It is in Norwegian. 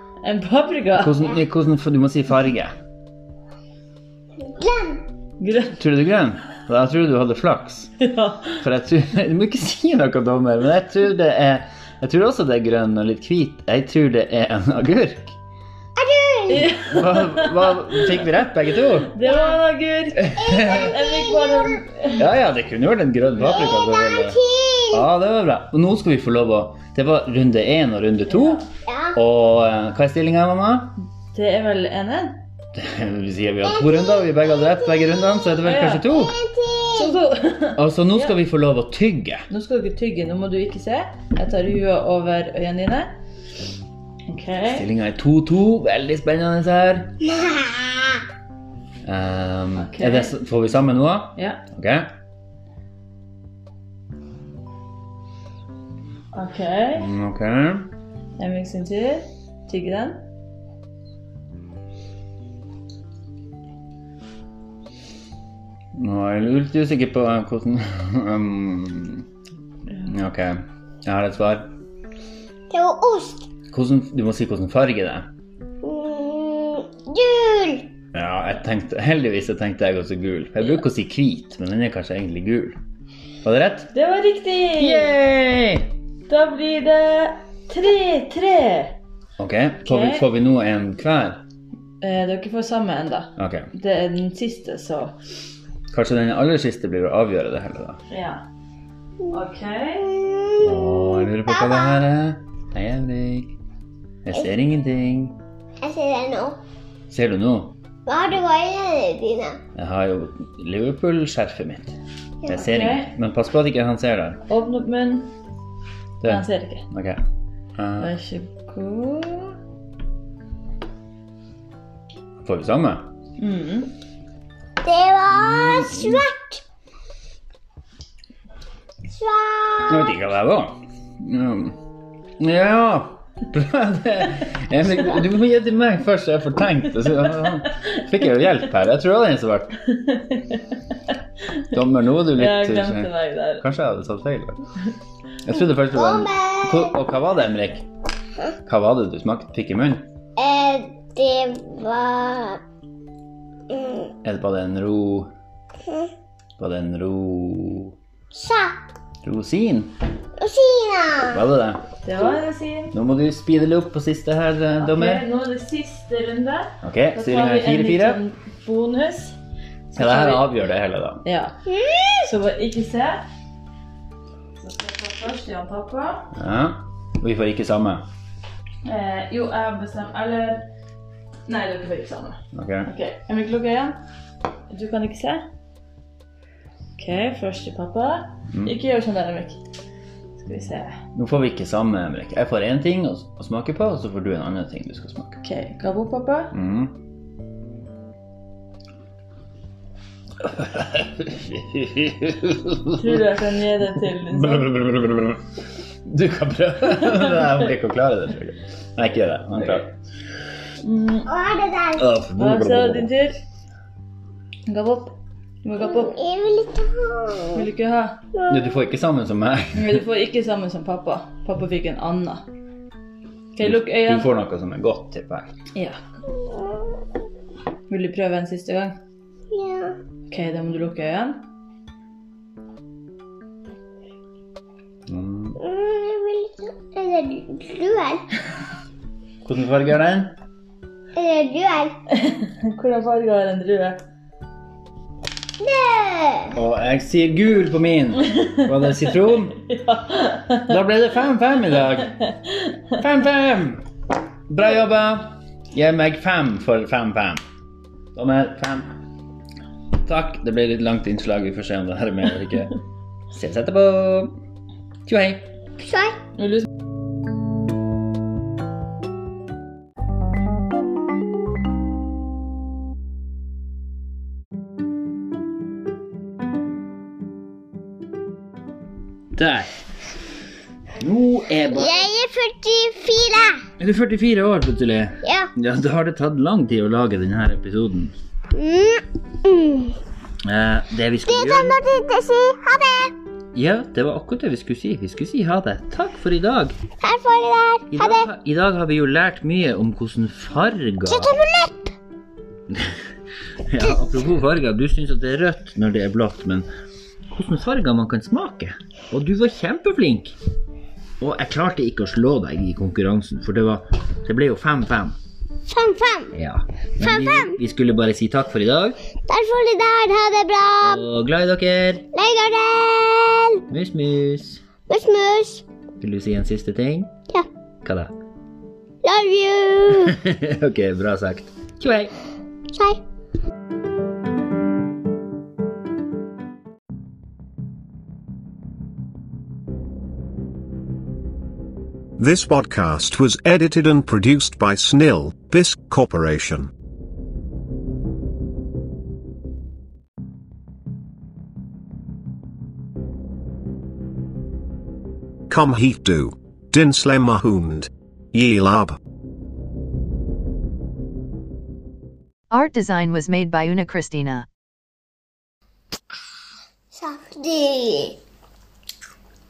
En paprika. Hvordan, hvordan, du må si farge. Grønn. Grønn. Tror du det er grønn? Da tror du du hadde flaks. Ja. For jeg tror, Du må ikke si noe, dommer, men jeg tror det er Jeg tror også det er grønn og litt hvit. Jeg tror det er en agurk. Hva, hva Fikk vi rett, begge to? Det var en agurk. Henrik var den... Ja ja, det kunne vært en grønn paprika. En selvfølgelig. til. Ja, det var bra. Og nå skal vi få lov å Det var runde én og runde to. Ja. Og eh, hva er stillinga, mamma? Det er vel en en? Vi sier vi har to runder, og vi begge hadde rett begge rundene, så er det vel kanskje to. En til. Så to. Og så nå skal vi få lov å tygge. Nå skal dere tygge. Nå må du ikke se. Jeg tar huet over øynene dine. Ok. Stillinga er 2-2. Veldig spennende her. Um, Ok. er det, s- får vi sammen nå? Ja. Ok. Ok. Mm, Ok. Henrik sin tur. Tygge den. Nå er jeg litt usikker på eh, hvordan um, Ok. Jeg har et svar. Det var ost. Hvordan, du må si hvilken farge det er. Mm, gul. Ja, jeg tenkte, Heldigvis så tenkte jeg også gul. Jeg bruker å si hvit, men den er kanskje egentlig gul. Var det rett? Det var riktig! Yay! Da blir det tre-tre. Ok, får vi, Ok. får vi nå en hver? Eh, dere får samme enda. Ok. Det er den siste, så Kanskje den aller siste blir å avgjøre det hele, da. Ja. OK. Mm, Åh, jeg lurer på hva det her er. Hei, Henrik. Jeg ser ingenting. jeg ser det nå. Ser du nå? Hva har du i øynene dine? Jeg har jo Liverpool-skjerfet mitt. Jeg ser Ok. ingen. Men pass på at ikke han ser der. Åpne opp munnen. Du. Han ser ikke. Ok. Eh, Vær så god. får vi samme? Mm. Det var svart. Jeg Svart. vet ikke hva det var. Mm. Ja. ja. Emil, du må gi det til meg først, så jeg får tenkt. og så- Fikk jeg jo hjelp her. Jeg tror det var den som ble dommer. Nå er du Jeg litt glemte meg der. Kanskje jeg hadde tatt feil. da. Jeg trodde først det var en Hva- Og hva var det, Emrik? Hva var det du smakte? Pikk i munnen? Eh, det var mm, Er det bare en ro Var det en ro Sapp rosin? og Sina. Var det det? Det var det jeg sier. Nå må du speede litt opp på siste her, eh, dommer. Ok, nå er det siste runde. Ok, Da tar stillinga vi er 4-4. en liten bonus. Så Ja, det her tar vi- avgjør det hele, da. Ja. Så bare ikke se. Så skal jeg ta først Jan pappa. Ja. Og vi får ikke samme. Eh, jo, jeg har bestemt Eller Nei, dere får ikke sammen. Ok. Ok, er min klokka igjen? Du kan ikke se? Ok, først til pappa. Mm. Ikke gjør sånn der, Emrik. Skal vi se. Nå får vi ikke samme, Henrik. Jeg får én ting å s- å smake på, og så får du en annen ting du skal smake på. Ok, Gabo, pappa. Mm. Tror du jeg kan gi det til din sønn? Du kan prøve. Jeg blir ikke å klare det, tror jeg. Nei, ikke gjør det. Han klarer det. Mm. Og er det der? Da er det din tur. Gabo. Du må gape opp. Jeg vil ikke ha. Vil du ikke ha? Ja, du får ikke sammen som meg. Nei, Du får ikke sammen som pappa. Pappa fikk en annen. Ok, lukk Du øynene. får noe som er godt, tipper jeg. Ja. Vil du prøve en siste gang? Ja. Ok, da må du lukke øynene. Mm. Mm, jeg vil ikke Er det duell? Hvilken farge er den? Er det duell? Hvordan farge har en drue? Nei! Og jeg sier gul på min. Var det sitron? Da ble det 5-5 i dag. 5-5. Bra jobba. Gi meg 5 for 5-5. Dommer 5. Takk. Det ble litt langt innslag. Vi får se om det her er med eller ikke. Ses etterpå. Tjo hei. Sorry. Vil du Der. Nå er bare Jeg er 44. Er du 44 år plutselig? Ja. Ja, da har det tatt lang tid å lage denne episoden. Mm. Mm. Eh, det vi Det skulle gjøre kan du ikke si. Ha det. Ja, det var akkurat det vi skulle si. Vi skulle si ha det. Takk for i dag. Her får du der. I Ha det. dag, I dag har vi jo lært mye om hvordan farger Ikke ta med nøtt. ja, Apropos farger, du syns at det er rødt når det er blått, men hvordan farger man kan smake. Og du var kjempeflink. Og jeg klarte ikke å slå deg i konkurransen, for det, var, det ble jo 5-5. Fem, fem. Ja. Men vi, vi skulle bare si takk for i dag, Der får du der. Ha det bra. og glad i dere. Leidardel. Mus, mus. Mus, mus. Vil du si en siste ting? Ja. Hva da? Love you. ok, bra sagt. Tjo hei. Sorry. This podcast was edited and produced by Snill, Bisc Corporation. Kom hit du. Din slemme hund. Yelab. Art design was made by Una Christina. Saftig.